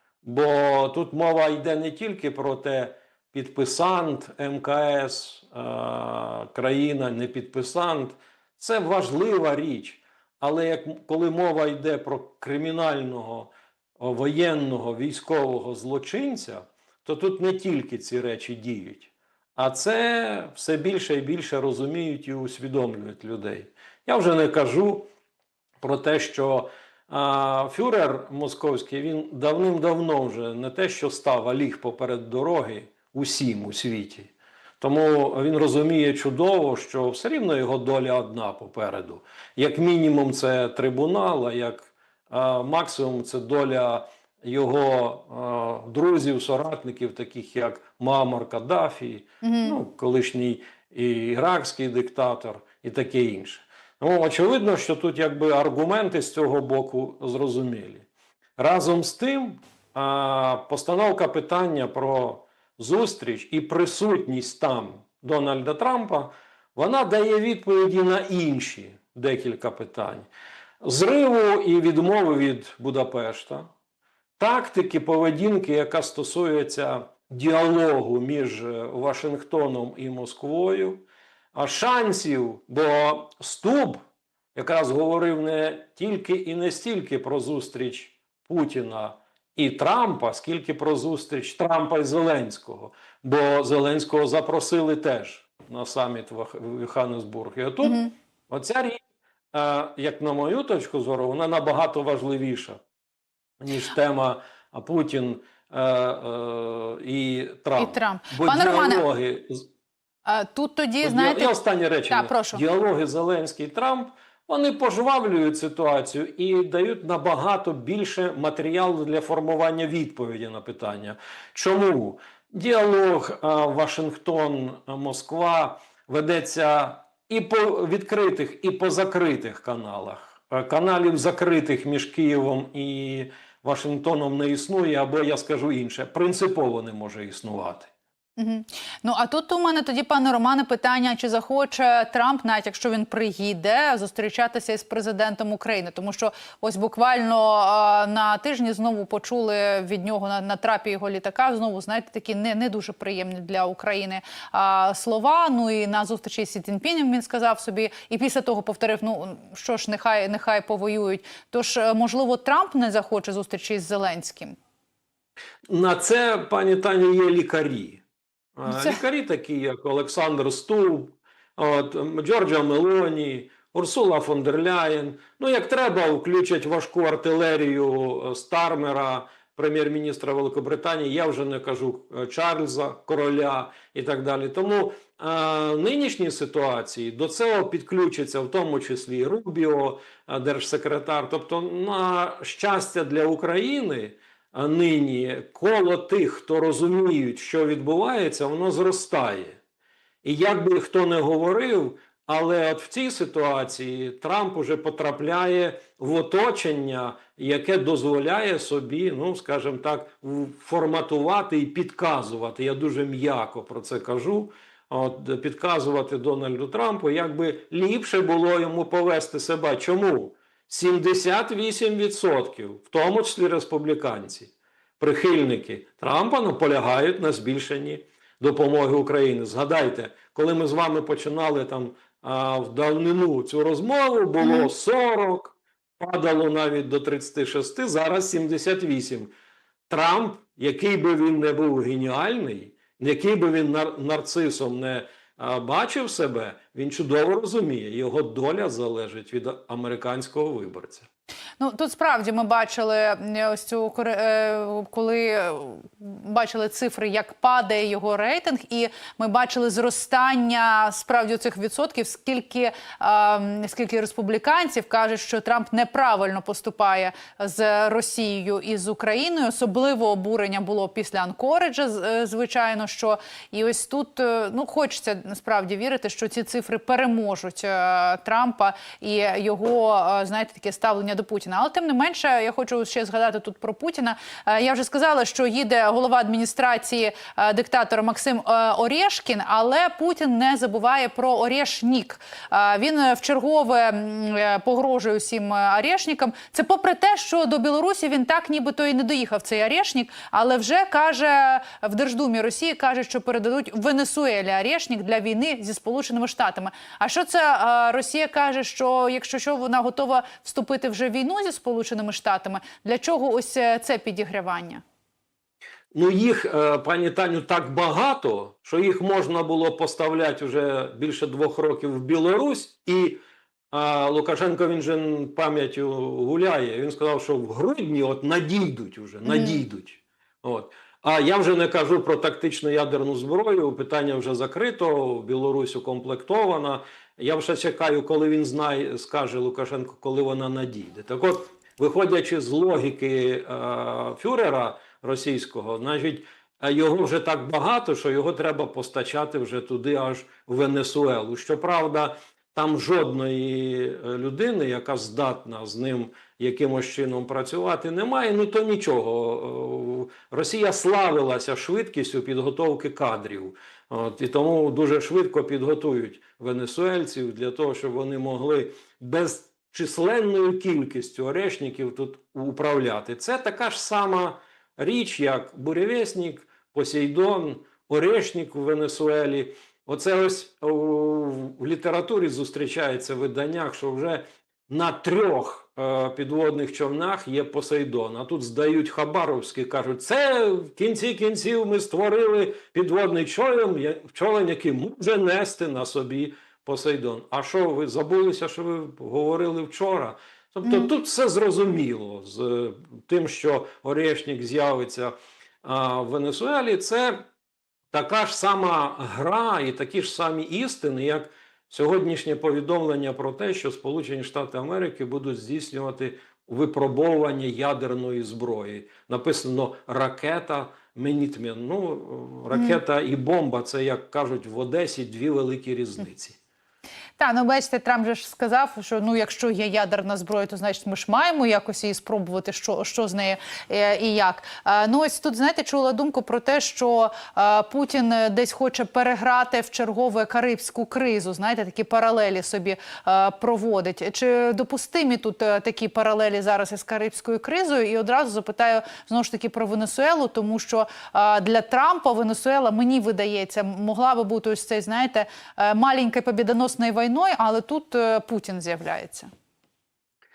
Бо тут мова йде не тільки про те, підписант МКС, країна, не підписант. Це важлива річ. Але як коли мова йде про кримінального воєнного військового злочинця, то тут не тільки ці речі діють, а це все більше і більше розуміють і усвідомлюють людей. Я вже не кажу про те, що а, фюрер московський він давним-давно вже не те, що став, а ліг поперед дороги усім у світі. Тому він розуміє чудово, що все рівно його доля одна попереду. Як мінімум, це трибунал, а як а, максимум це доля його а, друзів, соратників, таких як Мамар Каддафі, ну, колишній і іракський диктатор і таке інше. Ну, очевидно, що тут якби аргументи з цього боку зрозумілі. Разом з тим, постановка питання про зустріч і присутність там Дональда Трампа, вона дає відповіді на інші декілька питань: зриву і відмови від Будапешта, тактики поведінки, яка стосується діалогу між е, Вашингтоном і Москвою, шансів, бо Стуб якраз говорив не тільки і не стільки про зустріч Путіна і Трампа, скільки про зустріч Трампа і Зеленського. Бо Зеленського запросили теж на саміт в Йоханнесбург. І отут Мгм. оця річ, е, як на мою точку зору, вона набагато важливіша, ніж тема Путін е, е, і Трамп. І Трамп. Бо Пане діалоги з- Е, Тут тоді, От знаєте, я останнє речення. Так, прошу. Діалоги Зеленський Трамп вони пожвавлюють ситуацію і дають набагато більше матеріалу для формування відповіді на питання. Чому діалог е, Вашингтон-Москва ведеться і по відкритих, і по закритих каналах? Е, Каналів закритих між Києвом і Вашингтоном не існує, або я скажу інше, принципово не може існувати. Ну а тут у мене тоді, пане Романе, питання: чи захоче Трамп, навіть якщо він приїде, зустрічатися із президентом України? Тому що ось буквально а, на тижні знову почули від нього на, на трапі його літака. Знову знаєте, такі не, не дуже приємні для України а, слова. Ну і на зустрічі з Сі Цзіньпінем він сказав собі, і після того повторив: ну що ж, нехай нехай повоюють. Тож, е, можливо, Трамп не захоче зустрічі з Зеленським. На це, пані Таню, є лікарі. Це- Лікарі такі, як Олександр Стовп, от, Джорджа Мелоні, Урсула фон дер Ляєн. Ну, як треба, включать важку артилерію е, Стармера, прем'єр-міністра Великобританії. Я вже не кажу е, Чарльза, короля і так далі. Тому е, нинішній ситуації до цього підключиться в тому числі Рубіо, е, держсекретар. Тобто, на щастя для України. Нині коло тих, хто розуміють, що відбувається, воно зростає. І як би хто не говорив, але от в цій ситуації Трамп уже потрапляє в оточення, яке дозволяє собі, ну скажімо так, форматувати і підказувати. Я дуже м'яко про це кажу. От підказувати Дональду Трампу, як би ліпше було йому повести себе. Чому? 78%, в тому числі республіканці, прихильники Трампа наполягають на збільшенні допомоги Україні. Згадайте, коли ми з вами починали там а, в давнину цю розмову, було Мгм. 40, падало навіть до 36, зараз 78. Трамп, який би він не був геніальний, який би він нар- нарцисом не бачив себе, він чудово розуміє, його доля залежить від американського виборця. Ну тут справді ми бачили ось цю е, коли е, бачили цифри, як падає його рейтинг, і ми бачили зростання справді цих відсотків. Скільки скільки республіканців кажуть, що Трамп неправильно поступає з Росією і з Україною. Особливо обурення було після Анкориджа, е, звичайно, що і ось тут ну хочеться насправді вірити, що ці цифри переможуть Трампа і його знаєте таке ставлення до Путіна. Але тим не менше, я хочу ще згадати тут про Путіна. Е, Я вже сказала, що їде голова адміністрації е, диктатора Максим е, Орєшкін, але Путін не забуває про Орєшнік. Він е, вчергове м, е, погрожує усім Орєшнікам. Це попри те, що до Білорусі він так нібито і не доїхав цей Орєшнік, але вже каже в Держдумі Росії, каже, що передадуть Венесуелі Орєшнік для війни зі Сполученими Штатами. А що це Росія каже, що якщо що вона готова вступити вже в війну зі Сполученими Штатами, для чого ось е, це підігрівання? Ну, їх, е, пані Таню, так багато, що їх можна було поставляти вже більше двох років в Білорусь. І а, Лукашенко він же пам'яттю гуляє. Він сказав, що в грудні от надійдуть уже, надійдуть. От. А я вже не кажу про тактичну ядерну зброю. Питання вже закрито, Білорусь укомплектована. Я вже чекаю, коли він знає, скаже Лукашенко, коли вона надійде. Так от, виходячи з логіки е, фюрера російського, значить, е, його вже так багато, що його треба постачати вже туди, аж в Венесуелу. Щоправда, там жодної е, людини, яка здатна з ним якимось чином працювати, немає. Ну то нічого. Росія славилася швидкістю підготовки кадрів. От, і тому дуже швидко підготують венесуельців для того, щоб вони могли без численною кількістю орешників тут управляти. Це така ж сама річ, як буревісник, Посейдон, Орешник в Венесуелі. Оце ось в літературі зустрічається в виданнях, що вже на трьох підводних човнах є Посейдон. А тут здають Хабаровські, кажуть, це в кінці кінців ми створили підводний човен, човен, який може нести на собі Посейдон. А що ви забулися, що ви говорили вчора? Тобто Мгм. тут все зрозуміло з е, тим, що Орешник з'явиться в Венесуелі, це така ж сама гра і такі ж самі істини, як сьогоднішнє повідомлення про те, що Сполучені Штати Америки будуть здійснювати випробовування ядерної зброї. Написано ракета Менітмен. Ну, ракета і бомба це, як кажуть в Одесі, дві великі різниці. Та ну бачите, Трамп же ж сказав, що ну якщо є ядерна зброя, то значить ми ж маємо якось її спробувати, що, що з нею е, і як. Е, ну ось тут знаєте, чула думку про те, що е, Путін десь хоче переграти в чергове карибську кризу. Знаєте, такі паралелі собі проводить. Чи допустимі тут такі паралелі зараз із карибською кризою? І одразу запитаю знову ж таки про Венесуелу, тому що для Трампа Венесуела мені видається могла би бути ось цей, знаєте, маленькою побідоносною війною, але тут е, Путін з'являється.